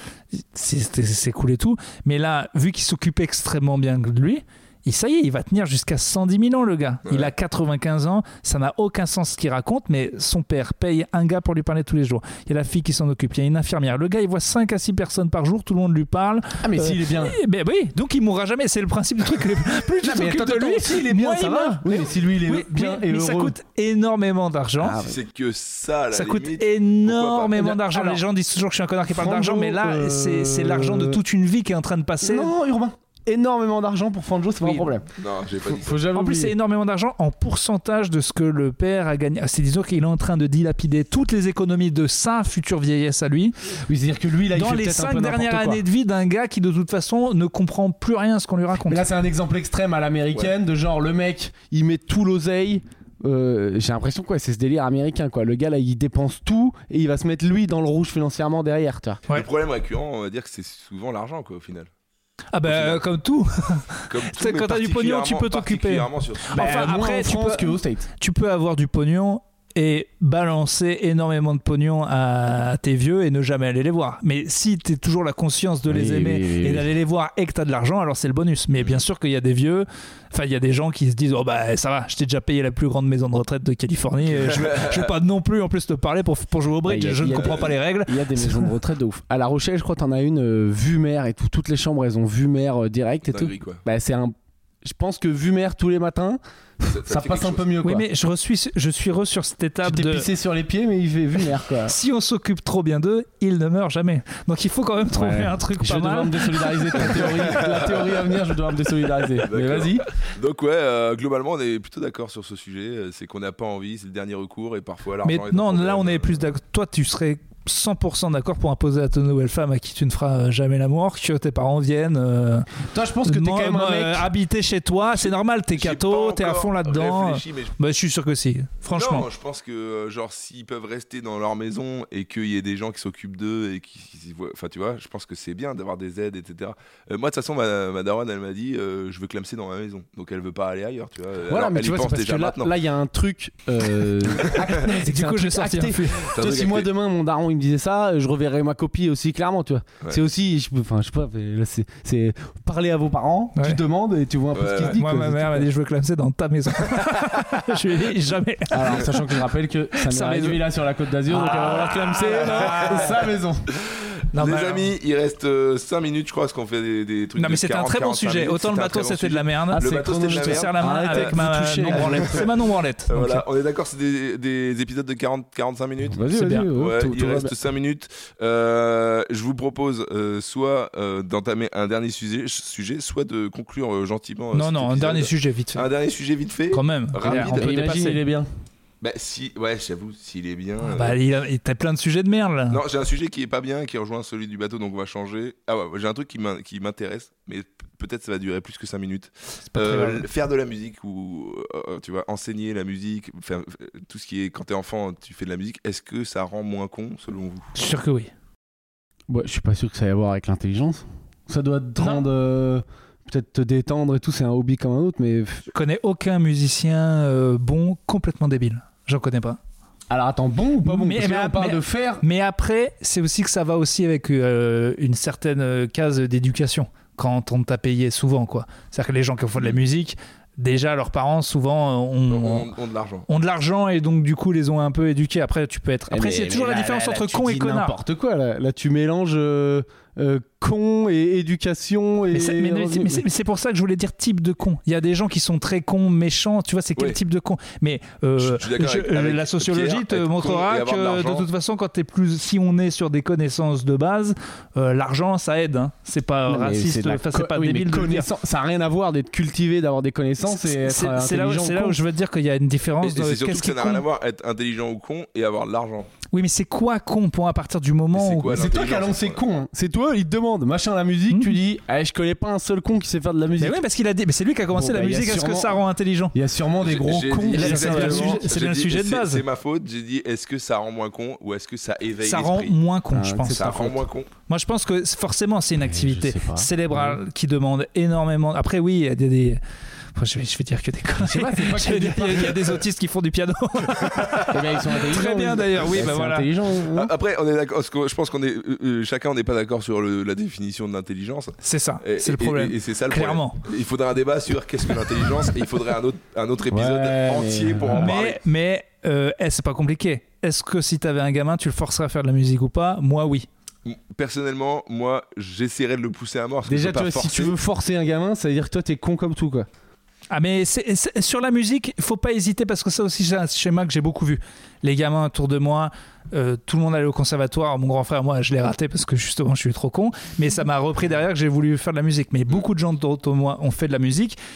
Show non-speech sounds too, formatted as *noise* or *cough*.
c'est- c'est c'est cool et tout. Mais là, vu qu'il s'occupe extrêmement bien de lui, il, ça y est, il va tenir jusqu'à 110 000 ans, le gars. Il Ouais. a 95 ans, ça n'a aucun sens ce qu'il raconte, mais son père paye un gars pour lui parler tous les jours. Il y a la fille qui s'en occupe, il y a une infirmière. Le gars, il voit 5 à 6 personnes par jour, tout le monde lui parle. Ah, mais Euh, s'il est *laughs* bien. Eh ben oui, donc il mourra jamais, c'est le principe du truc. *laughs* Plus tu Non, mais t'occupes attends, de lui, attends, s'il est bien, moins ça il va. meurt. Oui, mais si lui, il est Oui, bien mais, et mais ça heureux. coûte énormément d'argent. Ah, ouais. C'est que ça, à la Ça coûte limite. énormément pas d'argent. Alors, Les gens disent toujours que je suis un connard qui parle Franjo, d'argent, mais là, euh, c'est c'est l'argent de toute une vie qui est en train de passer. Non, Urbain. Énormément d'argent pour Fanjo, c'est pas Oui. un problème. Non, j'ai pas dit ça. Faut jamais En plus, c'est énormément d'argent en pourcentage de ce que le père a gagné. Ah, C'est disons qu'il est en train de dilapider toutes les économies de sa future vieillesse à lui. Oui, c'est-à-dire que lui, là, il dans fait les peut-être un cinq peu n'importe dernières quoi. années de vie d'un gars qui, de toute façon, ne comprend plus rien à ce qu'on lui raconte. Mais là, c'est un exemple extrême à l'américaine, de genre le mec, il met tout l'oseille. Euh, J'ai l'impression quoi, c'est ce délire américain quoi. Le gars là, il dépense tout et il va se mettre lui dans le rouge financièrement derrière, tu vois. Ouais. Le problème récurrent, on va dire que c'est souvent l'argent, quoi, au final. ah, bah, final. euh, comme tout. *laughs* Comme C'est tout, mais quand t'as du pognon, tu peux particulièrement- t'occuper. Bah, particulièrement sur- Enfin, Bah, moins après, en tu France peux- que au States. tu peux avoir du pognon et balancer énormément de pognon à tes vieux et ne jamais aller les voir. Mais si tu toujours la conscience de les Oui, aimer oui, oui, et oui. d'aller les voir et que tu de l'argent, alors c'est le bonus. Mais bien sûr qu'il y a des vieux, enfin il y a des gens qui se disent Oh bah ça va, je t'ai déjà payé la plus grande maison de retraite de Californie, et *laughs* je, vais- je vais pas non plus en plus te parler pour, pour jouer au bridge, Ah, il y a- je il ne y a comprends des- pas les règles. *laughs* Il y a des maisons de retraite de ouf. À La Rochelle, je crois, t'en as une euh, vue mer et tout. Toutes les chambres, elles ont vue mer euh, direct et tout. Dinguerie, quoi. Bah, c'est un. Je pense que vue mer tous les matins, ça, fait passe quelque un peu chose. mieux quoi. Oui, mais je, reçuis, je suis re sur cette Tu étape t'es de. pissé sur les pieds, mais il fait vue mer quoi. Si on s'occupe trop bien d'eux, ils ne meurent jamais. Donc il faut quand même trouver Ouais. un truc Je pas vais devoir mal. me désolidariser de ta théorie. La théorie à venir, je vais devoir me désolidariser. Mais D'accord. vas-y. Donc, ouais, euh, globalement, on est plutôt d'accord sur ce sujet. euh, C'est qu'on n'a pas envie, c'est le dernier recours, et parfois l'argent. Mais est un non, problème. là on est plus d'accord. Toi, tu serais 100% d'accord pour imposer à ta nouvelle femme à qui tu ne feras euh, jamais l'amour que tes parents viennent. euh, Toi, je pense que t'es quand moi- même un moi, mec. euh, habiter chez toi, c'est normal, t'es J'ai catho, pas t'es à encore fond là-dedans. réfléchi, mais je- Bah, je suis sûr que si, franchement. Non, je pense que, euh, genre, s'ils peuvent rester dans leur maison et qu'il y ait des gens qui s'occupent d'eux et qui. qui s'y voient- Enfin, tu vois, je pense que c'est bien d'avoir des aides, etc. Euh, moi, de toute façon, ma, ma daronne, elle m'a dit euh, je veux clamser dans ma maison. Donc, elle veut pas aller ailleurs, tu vois. Voilà, Euh, Alors, mais elle tu y vois, c'est pense parce déjà que là, maintenant. là, il y a un truc. *laughs* Euh, acté, c'est que du c'est un coup, j'ai truc sorti acté. un film. C'est un Tu vois, truc si moi acté. demain mon daron il me disait ça, euh, je reverrai ma copie aussi clairement, tu vois. Ouais. C'est aussi, je peux- enfin, je sais pas, mais là, c'est- c'est parler à vos parents, Ouais. tu demandes et tu vois un peu Ouais, ce qu'ils ouais. se disent. Moi, quoi, ma c'est mère m'a tout, dit Je veux clamser dans ta maison. *laughs* je lui ai dit Jamais. *laughs* quoi. Alors, sachant que je rappelle que Sa sa mère est maison. Ah. une villa sur la côte d'Azur, donc euh, elle va hein. vouloir clamser dans sa maison. Ah, Non, Les mais- amis, il reste 5 minutes, je crois, parce qu'on fait des, des trucs. hein. Non, de mais c'était un 40, très bon 45 sujet. minutes. Autant le C'était un très bateau, bon c'était de sujet. la merde. Ah, Le c'est bateau, c'était de Je la te merde. serre la main Arrêtez avec de ma vous toucher. non-branlette. C'est ma non-branlette. Euh, Voilà, on est d'accord, c'est des, des épisodes de 40-45 minutes Vas-y, C'est vas-y, bien. oh, Ouais, tout- il tout va reste 5 minutes. Euh, je vous propose euh, soit euh, d'entamer un dernier sujet, sujet, soit de conclure euh, gentiment. euh, Non, cet non, un épisode. dernier sujet, vite fait. Un dernier sujet vite fait. Quand même. Rapide. Regarde, bien. on peut Et Imagine, dépasser. il est bien. Bah, si, ouais, j'avoue, s'il est bien. euh, Bah, il a- il- t'as plein de sujets de merde là. Non, j'ai un sujet qui est pas bien, qui rejoint celui du bateau, donc on va changer. Ah ouais, j'ai un truc qui m'in- qui m'intéresse, mais p- peut-être ça va durer plus que 5 minutes. pas très Euh, grave. faire de la musique ou euh, tu vois enseigner la musique, faire, euh, tout ce qui est quand t'es enfant, tu fais de la musique. Est-ce que ça rend moins con selon vous Je suis sûr que oui. Ouais, je suis pas sûr que ça ait à voir avec l'intelligence. Ça doit te rendre. euh, Peut-être te détendre et tout, c'est un hobby comme un autre, mais. pff. Je connais aucun musicien euh, bon complètement débile. J'en connais pas. Alors attends, bon ou pas bon Mais- Parce que là, mais- on parle mais- de faire. Mais après, c'est aussi que ça va aussi avec euh, une certaine euh, case d'éducation quand on t'a payé souvent quoi. C'est-à-dire que les gens qui font de la musique, déjà leurs parents souvent euh, ont, ont, on, on de l'argent. de l'argent et donc du coup les ont un peu éduqués. Après tu peux être. Après Eh, c'est mais- toujours mais la là, différence là, là, entre tu con et dis connard. N'importe quoi, là, Là, tu mélanges euh, euh, con et éducation et. Mais c'est, mais non, mais c'est- mais c'est pour ça que je voulais dire type de con. Il y a des gens qui sont très cons, méchants, tu vois, c'est quel Ouais. type de con Mais euh, Je- je suis d'accord je- avec- euh, avec la sociologie Pierre, te être con et montrera avoir que de de, l'argent. toute façon, quand t'es plus, si on est sur des connaissances de base, euh, l'argent ça aide. hein. C'est pas Non, mais raciste, de la enfin, co- c'est pas oui, mais débile de le dire. connaissance- Ça n'a rien à voir d'être cultivé, d'avoir des connaissances et C'est être euh, c'est- c'est là, où- intelligent c'est ou là con. où je veux te dire qu'il y a une Et, et différence. dans c'est surtout qu'est-ce que ça qui n'a est rien à con. voir être intelligent ou con et avoir de l'argent. Oui, mais c'est quoi con pour à partir du moment C'est où quoi C'est toi qui as l'intelligence, lancé quoi. con. hein. C'est toi, il te demande, machin la musique, Hmm. tu dis, ah, je connais pas un seul con qui sait faire de la musique. Mais ouais, parce qu'il a dit, mais c'est lui qui a commencé Bon, la bah, il y a musique. Est-ce que sûrement- ça rend intelligent Il y a sûrement des J'ai- gros j'ai cons dit qui Là, savent c'est faire de la le musique. sujet- c'est J'ai bien le dit, sujet de c'est- base. C'est ma faute. J'ai dit est-ce que ça rend moins con ou est-ce que ça éveille Ça rend l'esprit moins con, Ah, je c'est pense. Ça ta rend faute. moins con. Moi, je pense que c'est- forcément, c'est une activité sais pas. cérébrale qui demande énormément. Après, oui, il y a des. des- Enfin, je, vais, je vais dire que des conneries. *laughs* Je vais dire, Il y, a- il y a des autistes qui font du piano. *laughs* Eh ben, ils sont intelligents, Très bien, ils- d'ailleurs, oui, Ils bah, sont voilà. intelligents, Ah, non Après, on est d'accord. parce que Je pense qu'on est euh, euh, chacun, on n'est pas d'accord sur le- la définition de l'intelligence. C'est ça, Et- c'est le et- problème. Et, et c'est ça le Clairement. problème. Il faudrait un débat sur qu'est-ce que l'intelligence et il faudrait un autre, un autre épisode Ouais, entier mais- pour en parler. Mais, mais euh, eh, c'est pas compliqué. Est-ce que si t'avais un gamin, tu le forcerais à faire de la musique ou pas Moi, oui. M- Personnellement, moi, j'essaierais de le pousser à mort. parce que je peux Déjà, pas toi, si forcer. tu veux forcer un gamin, ça veut dire que toi, t'es con comme tout, quoi. Ah mais c'est- c'est- sur la musique, faut pas hésiter parce que ça aussi c'est un schéma que j'ai beaucoup vu. Les gamins autour de moi, euh, tout le monde allait au conservatoire. Mon grand frère, moi, je l'ai raté parce que justement je suis trop con. Mais ça m'a repris derrière que j'ai voulu faire de la musique. Mais beaucoup de gens autour de moi ont fait de la musique.